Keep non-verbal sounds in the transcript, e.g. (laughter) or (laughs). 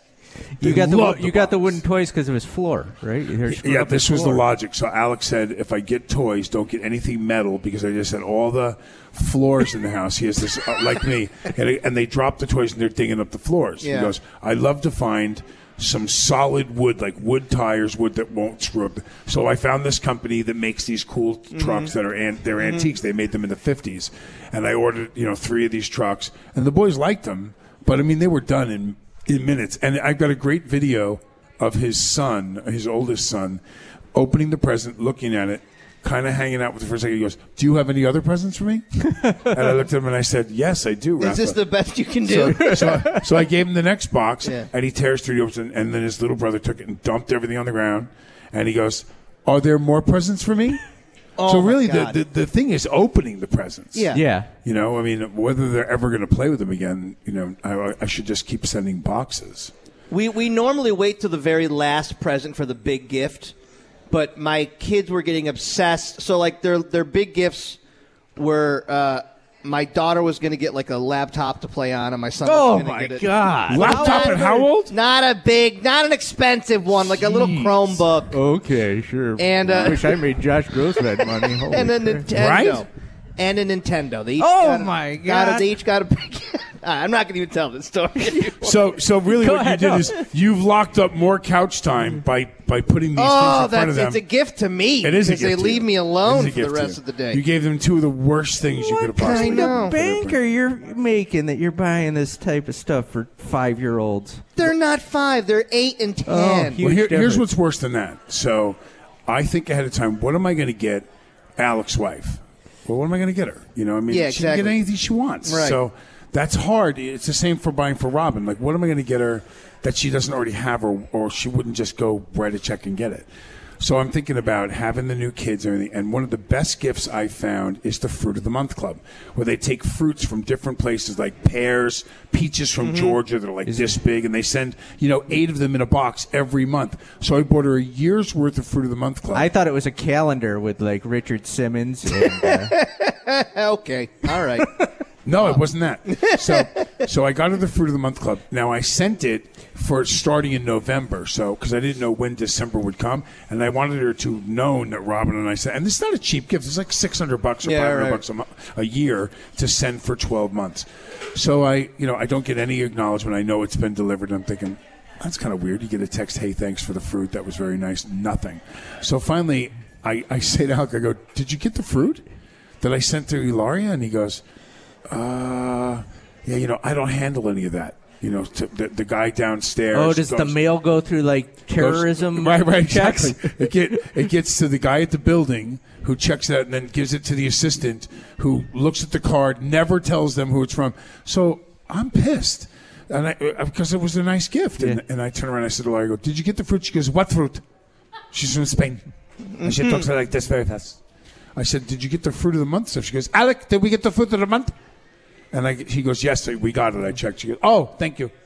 You got the, love wo- the you got the box. wooden toys because of his floor, right? You heard screw Yeah, up his this was the floor. logic. So Alex said, if I get toys, don't get anything metal because I just had all the floors in the house. He has this, uh, (laughs) like me, and, and they drop the toys and they're dinging up the floors. Yeah. He goes, I love to find some solid wood, like wood tires, wood that won't screw up. So I found this company that makes these cool Mm-hmm. trucks that are an- they're antiques. They made them in the fifties, and I ordered you know three of these trucks, and the boys liked them, but I mean they were done in in minutes. And I've got a great video of his son, his oldest son, opening the present, looking at it, kind of hanging out with it for a second. He goes, "Do you have any other presents (laughs) for me?" and I looked at him and I said, "Yes, I do." Is this Rafa." the best you can So, do? (laughs) so, so I gave him the next box, Yeah. and he tears through the open, and, and then his little brother took it and dumped everything on the ground, and he goes, "Are there more presents for (laughs) me?" so Oh my really, the, God. the the thing is opening the presents. Yeah. Yeah. You know, I mean, whether they're ever going to play with them again, you know, I, I should just keep sending boxes. We we normally wait till the very last present for the big gift, but my kids were getting obsessed. So like their their big gifts were uh, my daughter was going to get like a laptop to play on, and my son. Oh was gonna my get it. god. Laptop and how old? Not a big, not an expensive one, like a little Chromebook. Okay, sure. And, uh, I wish I made Josh Gross that money. (laughs) Holy and a crap. Nintendo. Right? And a Nintendo. They each Oh got a- my got a- God. they each got a big. (laughs) Alright, I'm not going to even tell this story. (laughs) anymore. So, so really, Go what ahead, you did no. Mm-hmm. is you've locked up more couch time by by putting these things oh, in front that's of them. it's a gift to me. It is a because They gift to leave you. me It alone is a for the gift to rest you. of the day. You gave them two of the worst things you could have What possibly. kind of know. banker you're making that you're buying this type of stuff for five year olds? They're not five. They're eight and ten. he- Well, Oh, Huge here- here's difference. what's worse than that. So, I think ahead of time. What am I going to get Alex's wife? Well, what am I going to get her? You know, I mean, Yeah, she can get exactly. anything she wants. Right. So that's hard. It's the same for buying for Robin. Like, what am I going to get her that she doesn't already have, or or she wouldn't just go write a check and get it? So I'm thinking about having the new kids and everything. And one of the best gifts I found is the Fruit of the Month Club, where they take fruits from different places, like pears, peaches from Georgia that are like this big, and they send you know eight of them in a box every month. So I bought her a year's worth of Fruit of the Month Club. I thought it was a calendar with like Richard Simmons. And, uh, (laughs) okay. All (laughs) right. No, it wasn't that. So, (laughs) so I got her the Fruit of the Month Club. Now I sent it for starting in November, so because I didn't know when December would come, and I wanted her to known that Robin and I sent. And this is not a cheap gift; it's like six hundred bucks or Yeah, five hundred right. bucks a, mo- a year to send for twelve months. So I, you know, I don't get any acknowledgement. I know it's been delivered. And I'm thinking. That's kind of weird. You get a text, "Hey, thanks for the fruit. That was very nice." Nothing. So finally, I, I say to Alec, "I go, did you get the fruit that I sent to Ilaria?" And he goes, uh, yeah, you know, I don't handle any of that. You know, to, the, the guy downstairs. oh, does the goes- mail go through like goes- terrorism? (laughs) right, right, checks? exactly. it, get, it gets to the guy at the building who checks it out and then gives it to the assistant who looks at the card, never tells them who it's from. So I'm pissed. And I, uh, because it was a nice gift. And, and I turn around and I said to Laura, I go, Did you get the fruit? She goes, What fruit? She's from Spain. And she talks like this very fast. I said, Did you get the fruit of the month stuff? She goes, Alec, did we get the fruit of the month? And I, he goes, Yes, we got it. I checked. She goes, Oh, thank you.